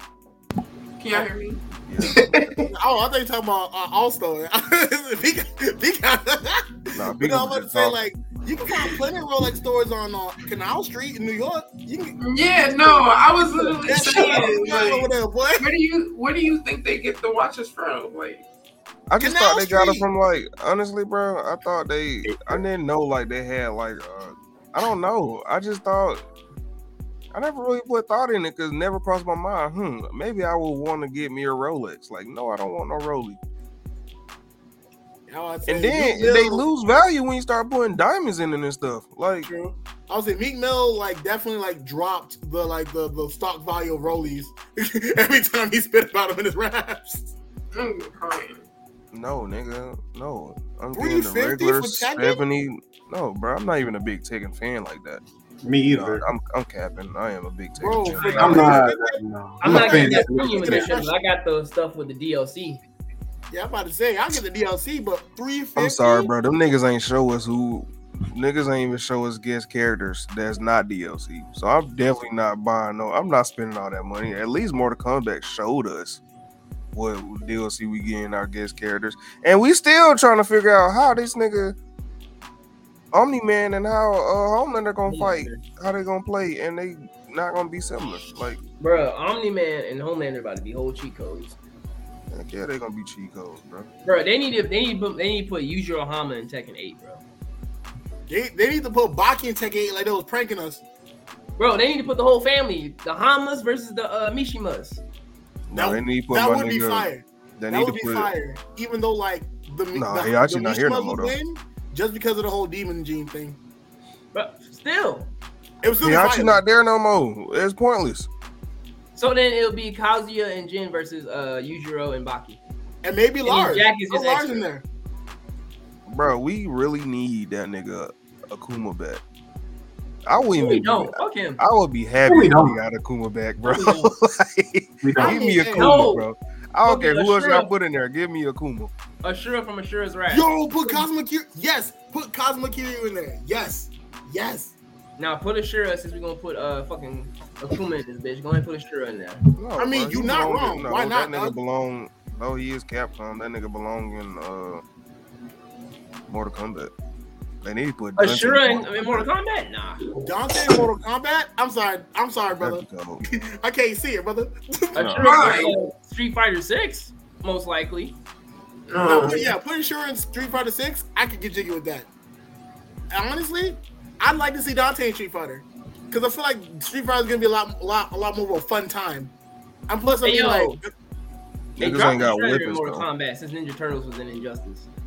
Can y'all hear me? Yeah. oh, I thought you talking about uh, All-Star. Nah, You big know, I'm up about to to say, talk. like, you can find plenty of Rolex stores on uh, Canal Street in New York. You can Yeah, no, I was literally get saying, over like, there, boy. where do you where do you think they get the watches from? Like, I just Canal thought they got it Street. from like honestly, bro. I thought they I didn't know like they had like uh I don't know. I just thought I never really put thought in it because never crossed my mind. Hmm, maybe I would want to get me a Rolex. Like, no, I don't want no Rolex. I was And saying, then Meek Mill- they lose value when you start putting diamonds in it and stuff. Like, True. I was saying Meek Mill like definitely like dropped the like the, the stock value of Rollies every time he spit about him in his raps. mm, fine. no, nigga, no. I'm Were getting you the 50 regular for Tekken? seventy. No, bro, I'm not even a big Tekken fan like that. Me No, either. I'm, I'm capping. I am a big Tekken Bro, fan. for- I'm not. No, I'm, not not saying getting that that we premium can get edition, that. but I got the stuff with the DLC. Yeah, I'm about to say I'll get the DLC, but three fifty. I'm sorry, bro. Them niggas ain't show us who niggas ain't even show us guest characters that's not DLC. So I'm definitely not buying no. I'm not spending all that money. At least Mortal Kombat showed us what DLC we getting our guest characters, and we still trying to figure out how this nigga Omni Man and how uh, Homelander gonna fight, how they gonna play, and they not gonna be similar. Like Bruh, Omni Man and Homelander about to be whole cheat codes. heck yeah, they gonna be cheat codes, bro. Bruh, they need to they need to- they need to put Yujiro Hama in Tekken 8, bro. They, they need to put Baki in Tech Eight like they was pranking us. Bro, they need to put the whole family, the Hamas versus the uh, Mishimas. No, That- they need to put that my would be nigga- fire. They need That would to be put. fire. Even though like the Nah, the, he actually the not here no Mishima more, though. would win just because of the whole demon gene thing. But still. It was still be Hiyachi fire. not there no more. It's pointless. So then it'll be Kazuya and Jin versus uh Yujiro and Baki. and maybe And Lars. Jack is Throw just Lars extra. in there. Bro, we really need that nigga Akuma back. I wouldn't We even. don't. Fuck him. I would be happy We if don't. we got Akuma back, bro. We don't. like, we I don't. give me mean, Akuma, no. bro. I don't Fucking care who else I Ashura. put in there. Give me Akuma. Ashura from Ashura's Wrath. Yo, put Cosmic Q. Yes, put Cosmic Q in there. Yes, yes. Now put Ashura since we're gonna put uh fucking Akuma in this bitch. Go ahead and put Ashura in there. No, I mean, bro, you he not belong in- wrong. Why not, That nigga dog? belong. No, he is Capcom. That nigga belong in uh, Mortal Kombat. They need to put Dante Ashura in, Mortal in Mortal Kombat? Nah. Dante in Mortal Kombat? I'm sorry. I'm sorry, brother. Kombat. That'd be dope. I can't see it, brother. Ashura Right. in, uh, Street Fighter Six, most likely. No, No. but yeah, put insurance Street Fighter 6, I could get jiggy with that. And honestly, I'd like to see Dante in Street Fighter. Because I feel like Street Fighter is gonna be a lot, a lot, a lot more of a fun time. And plus, I Hey, mean, yo. like, They Niggas dropped ain't got Shredder in weapons, Mortal though. Kombat since Ninja Turtles was in Injustice.